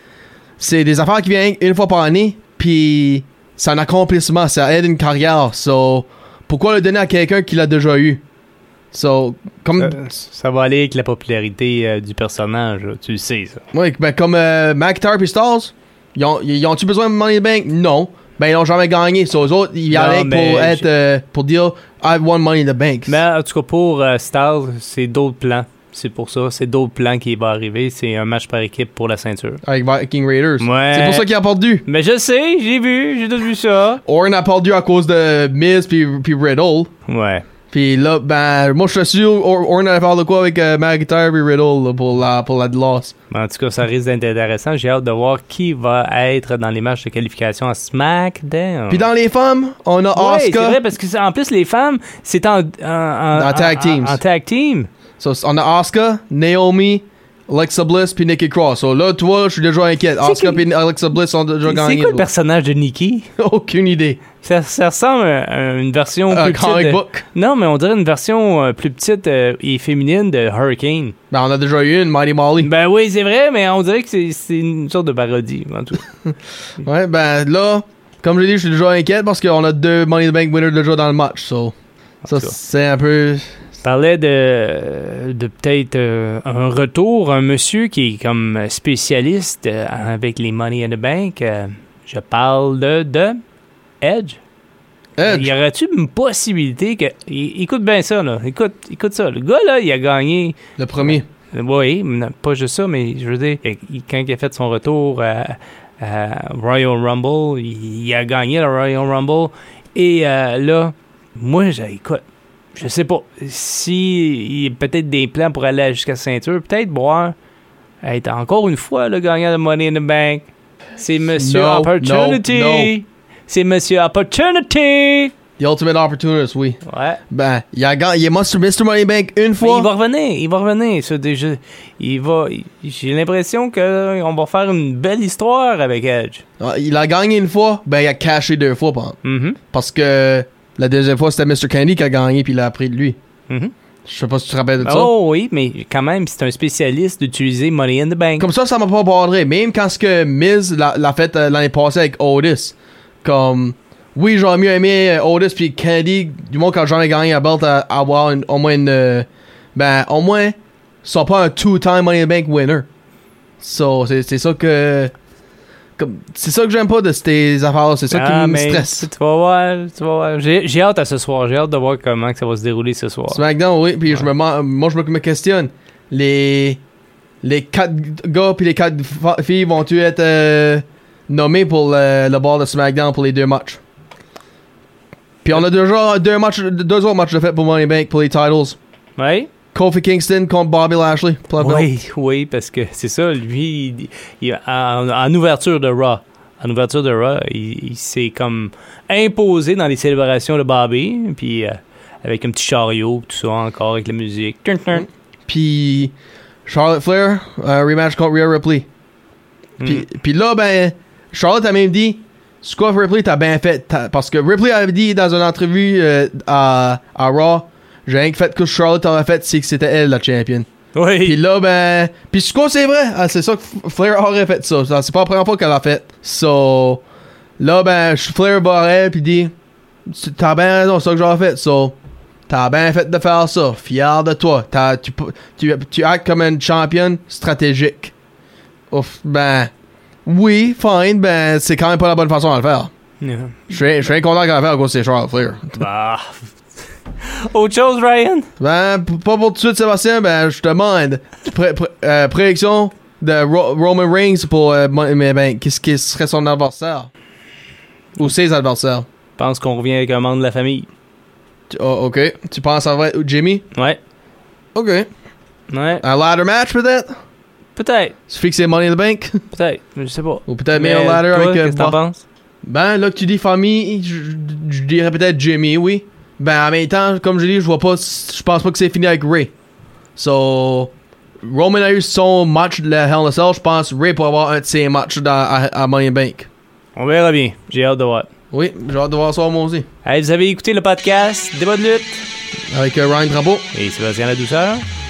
c'est des affaires qui viennent une fois par année, puis c'est un accomplissement, ça aide une carrière. So, pourquoi le donner à quelqu'un qui l'a déjà eu? So, comme, Ça va aller avec la popularité euh, du personnage, là, tu le sais, ça. ouais, ben, comme euh, McIntyre puis Styles, ils ont- ils ont-tu besoin de Money in the Bank? Non. Ben, ils n'ont jamais gagné. So, eux autres, ils Non, allaient mais pour être, j'ai- euh, pour dire, I won Money in the Bank. Mais en tout cas, pour euh, Styles, c'est d'autres plans. C'est pour ça, c'est d'autres plans qui va arriver. C'est un match par équipe pour la ceinture. Avec Viking Raiders. Ouais. C'est pour ça qu'ils apportent du. Mais Ben, je sais, j'ai vu, j'ai tout vu ça. Orin apporte du à cause de Miz puis, puis Riddle. Ouais. Puis là, ben, moi, je suis sûr, Or- Orton a parlé de quoi avec euh, McIntyre puis Riddle là, pour, la, pour la loss. Ben, En tout cas, ça risque d'être intéressant. J'ai hâte de voir qui va être dans les matchs de qualification à SmackDown. Puis dans les femmes, on a Ouais, c'est Asuka. vrai, parce que c'est- en plus, les femmes, c'est en, en, en- En tag en- teams. En, tag team. So, on a Asuka, Naomi, Alexa Bliss puis Nikki Cross. So là, tu vois, je suis déjà inquiète. Asuka qui- puis Alexa Bliss ont déjà C'est gagné. quoi le personnage de Nikki? Aucune idée. Ça, ça ressemble à- à une version Un plus petite. comic de- book. Non, mais on dirait une version euh, plus petite euh, et féminine de Hurricane. Ben, on a déjà eu une, Mighty Molly. Ben oui, c'est vrai, mais on dirait que c'est- c'est une sorte de parodie. En tout. cas. Ouais, ben là, comme je l'ai dit, je suis déjà inquiète parce qu'on a deux Money in the Bank winners déjà dans le match. So, ça, tout cas. c'est un peu. Je parlais de, de peut-être euh, un retour, un monsieur qui est comme spécialiste euh, avec les Money in the Bank. euh, je parle de, de Edge. Edge. Y aurait-tu une possibilité que. é- Écoute bien ça, là. Écoute, écoute ça. Le gars, là, il a gagné. Le premier. Oui, non, pas juste ça, mais je veux dire, il- quand il a fait son retour à, à Royal Rumble, il, il a gagné le Royal Rumble. Et euh, là, moi, j'ai- écoute, je sais pas. Si il y a peut-être des plans pour aller jusqu'à ceinture, peut-être boire, être encore une fois le gagnant de Money in the Bank. C'est Monsieur Non, Opportunity. non, non. C'est Monsieur Opportunity. The Ultimate Opportunist, oui. Ouais. Ben, il a gagné. Il est Monster- Mr. Money in the Bank une Mais fois. il va revenir, il va revenir. Ça, déjà, il va. J'ai l'impression qu'on va faire une belle histoire avec Edge. Ah, Il a gagné une fois, ben il a caché deux fois, par contre. Mhm. Parce que la deuxième fois, c'était Mr. Candy qui a gagné, puis il a appris de lui. Mhm. Je sais pas si tu te rappelles de ça. Oh oui, mais quand même, c'est un spécialiste d'utiliser Money in the Bank. Comme ça, ça m'a pas bordé. Même quand ce que Miz l'a l'a fait euh, l'année passée avec Otis. Comme, oui, j'aurais mieux aimé euh, Otis puis Candy, du moins quand j'aurais gagné la belt, à, à avoir une- au moins une. euh, ben, au moins, ils sont pas un two-time Money in the Bank winner. So, c'est c'est ça que. comme- C'est ça que j'aime pas de ces affaires-là. C'est ça Ah, qui me mais stresse. tu- Tu vas voir, tu vas voir. J'ai j'ai hâte à ce soir, j'ai hâte de voir comment que ça va se dérouler ce soir. SmackDown, oui. Puis je me, man- moi, je me- me questionne. Les, les quatre gars puis les quatre fa- filles vont-tu être euh, nommés pour le, le bord de SmackDown pour les deux matchs? Puis on a déjà deux, matchs, deux autres matchs de fait pour Money in the Bank pour les titles. Oui? Kofi Kingston contre Bobby Lashley. pour la belt. Oui, oui, parce que c'est ça, lui, il- il- en, en ouverture de Raw. En ouverture de Raw, il, il s'est comme imposé dans les célébrations de Bobby, puis euh, avec un petit chariot, tout ça encore avec la musique. Turn, turn. Puis Charlotte Flair, euh, rematch contre Rhea Ripley. Puis, puis là, ben, Charlotte a même dit Scott Ripley, t'as bien fait. T'as- Parce que Ripley avait dit dans une entrevue euh, à, à Raw J'ai rien que fait que Charlotte aurait fait, c'est que c'était elle la championne. Puis Oui, là, ben. Puis Scott, c'est vrai. Ah, c'est ça que F- Flair aurait fait ça. Ça, C'est pas la première fois qu'elle l'a fait. So. Là, ben, Ch- Flair va à elle, puis dit C'est- T'as bien raison, c'est ça que j'aurais fait. So. T'as bien fait de faire ça. Fier de toi. T'as- tu, p- tu, tu actes comme une championne stratégique. Ouf, ben. Oui, fine, ben, c'est quand même pas la bonne façon de le faire. Non. Je suis- je suis content qu'elle le fait à cause c'est Charles Flair. Bah. Autre chose, Ryan? Ben, p- pas pour tout de suite, Sébastien. Ben, je te demande. Pré- pré- euh, prédiction de Ro- Roman Reigns pour. euh, Money in the Bank. qu'est-ce qui serait son adversaire Ou ses adversaires Je pense qu'on revient avec un membre de la famille. Tu- oh, Ok. Tu penses ça va être Jimmy Ouais, Ok. ouais, Un ladder match, peut-être peut-être, Tu fixes les Money in the Bank peut-être, je sais pas. Ou peut-être meilleur Mais ladder toi, avec. euh, Qu'est-ce que t'en Bo- penses? ben, là que tu dis famille, je- je je dirais peut-être Jimmy, oui. Ben, en même temps, comme je dis, je vois pas. Je pense pas que c'est fini avec Ray. So. Roman a eu son match de la Hell in a Cell. Je pense Ray peut avoir un de ses matchs dans, à, à Money in the Bank. On verra bien, j'ai hâte de voir. Oui, j'ai hâte de voir ça moi aussi. Hey, vous avez écouté le podcast Débat de lutte Avec euh, Ryan Drapeau, et Sébastien La Douceur.